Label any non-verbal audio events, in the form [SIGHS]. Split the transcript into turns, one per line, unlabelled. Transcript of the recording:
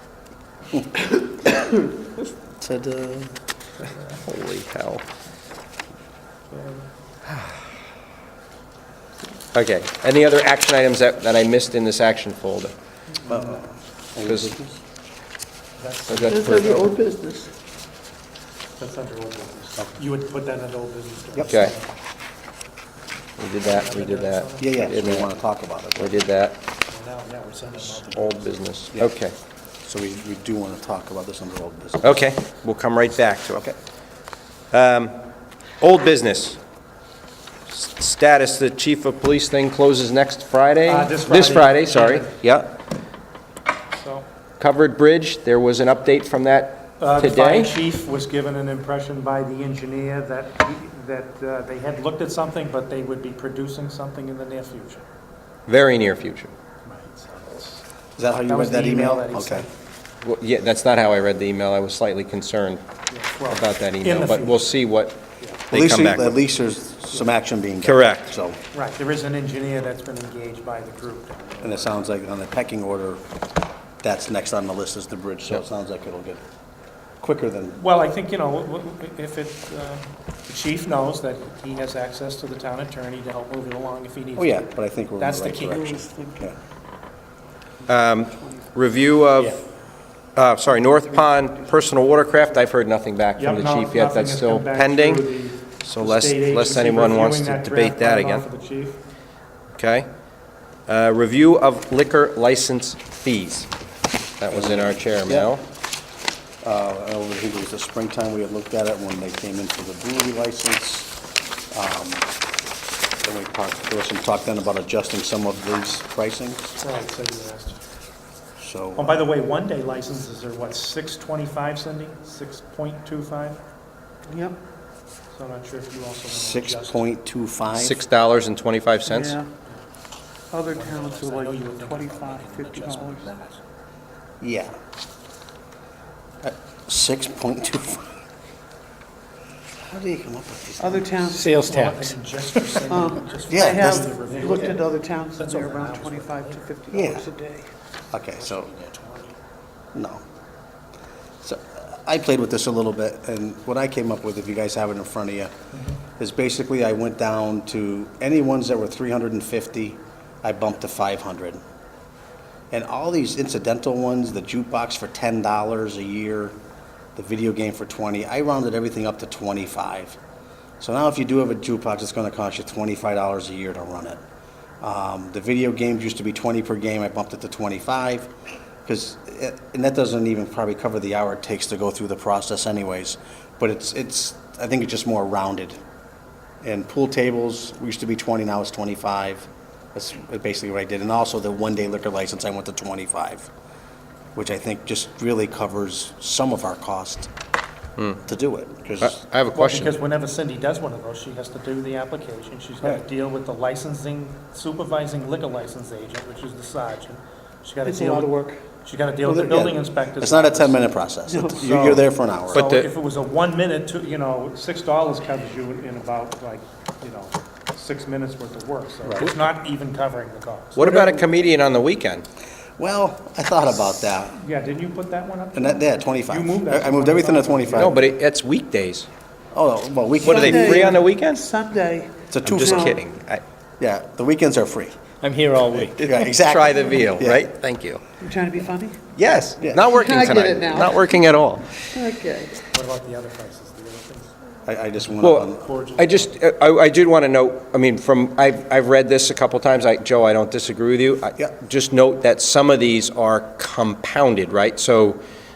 Holy hell. [SIGHS] Okay, any other action items that, that I missed in this action folder? Because- Oh,
That's under old business.
That's under old business. You would put that under old business? Joe?
Okay. We did that, we did that.
Yeah,
We
yeah,
did
so we
that.
want to talk about it.
We did that,
Now, yeah, we're sending them out.
old business, okay.
So we, we do want to talk about this under old business.
Okay, we'll come right back to it. Um,
Okay.
Old business. S- Status, the chief of police thing closes next Friday?
Uh, this
This
Friday.
Friday, sorry, yeah.
So,
Covered bridge, there was an update from that
uh, The fire
today?
chief was given an impression by the engineer that, he- that uh, they had looked at something, but they would be producing something in the near future.
Very near future.
Is that how you
That
read
was
that
the email
email?
that he
Okay.
sent.
Well, Yeah, that's not how I read the email, I was slightly concerned
Well,
about that
in
email,
the
but
future.
we'll see what
At
they
least,
come
you-
back
at
with.
least there's some action being. taken.
Correct.
So,
Right, there is an engineer that's been engaged by the group.
and it sounds like on the pecking order, that's next on the list is the bridge, so it sounds like it'll get quicker than,
Well, I think, you know, w- w- if it, uh, the chief knows that he has access to the town attorney to help move it along if he needs to.
oh yeah, but I think we're in
That's
the
the
right
key.
direction. Yeah.
Review of, uh, sorry, North Pond personal watercraft, I've heard nothing back from
Yep,
the
no-
chief yet,
nothing
that's
has
still
come back
pending.
through the-
so
the
lest-
state
lest
agency
anyone wants
reviewing
to
that
debate
draft
that
bylaw
again.
for the chief.
Okay. Uh, Review of liquor license fees. That was in our chair mail.
Uh, I don't think it was the springtime we had looked at it when they came in for the brewery license. Um, Then we talked, there was some talk then about adjusting some of these pricing,
Right, so you asked.
so.
Oh, by the way, one-day licenses are what, 625, Cindy? 6.25?
Yep.
So I'm not sure if you also want to adjust.
6.25?
$6.25.
Yeah. Other towns
I
are
know you would
like
think
twenty-five, fifty dollars.
Yeah. Uh, 6.25. How do you come up with these?
Other towns,
Sales
Well,
tax.
and just for Cindy,
Um,
just for-
I
Yeah, that's
have looked at other towns, and they're around twenty-five to fifty dollars
Yeah.
a day.
Okay, so, no. So, I played with this a little bit, and what I came up with, if you guys have it in front of you, is basically I went down to any ones that were 350, I bumped to 500. And all these incidental ones, the jukebox for $10 a year, the video game for 20, I rounded everything up to 25. So now if you do have a jukebox, it's gonna cost you $25 a year to run it. Um, The video games used to be 20 per game, I bumped it to 25, because, and that doesn't even probably cover the hour it takes to go through the process anyways, but it's, it's, I think it's just more rounded. And pool tables used to be 20, now it's 25. That's basically what I did. And also the one-day liquor license, I went to 25, which I think just really covers some of our cost
Hmm.
to do it. 'cause-
Uh, I I have a
Well,
question.
because whenever Cindy does one of those, she has to do the application, she's got to
Right.
deal with the licensing, supervising liquor license agent, which is the sergeant. She's got to
It's a
deal
lot
with.
of work.
She's got to deal with the
Well, yeah,
building inspectors.
It's not a 10-minute
[LAUGHS]
process. It's- You're you're there for an hour.
So
But the-
if it was a one minute, to- you know, six dollars covers you in about like, you know, six minutes worth of work, so it's not even covering the cost.
What about a comedian on the weekend?
Well, I thought about that,
Yeah, didn't you put that one up?
and that, yeah, 25.
You moved that
I I moved everything to 25.
No, but it- it's weekdays.
Oh, no, well, we
What, are they
can,
Sunday.
free on the weekends?
Sunday,
it's a
I'm just
two-for,
kidding. I-
yeah, the weekends are free.
I'm here all week.
Yeah, exactly.
Try the veal,
Yeah.
right? Thank you.
you trying to be funny?
Yes,
Yeah.
not working
I
tonight.
get it now.
Not working at all.
Okay.
What about the other prices, the other things?
I, I just went up on.
Well, I just, I I did want to note, I mean, from, I've I've read this a couple times, I, Joe, I don't disagree with you. I-
Yeah.
Just note that some of these are compounded, right? So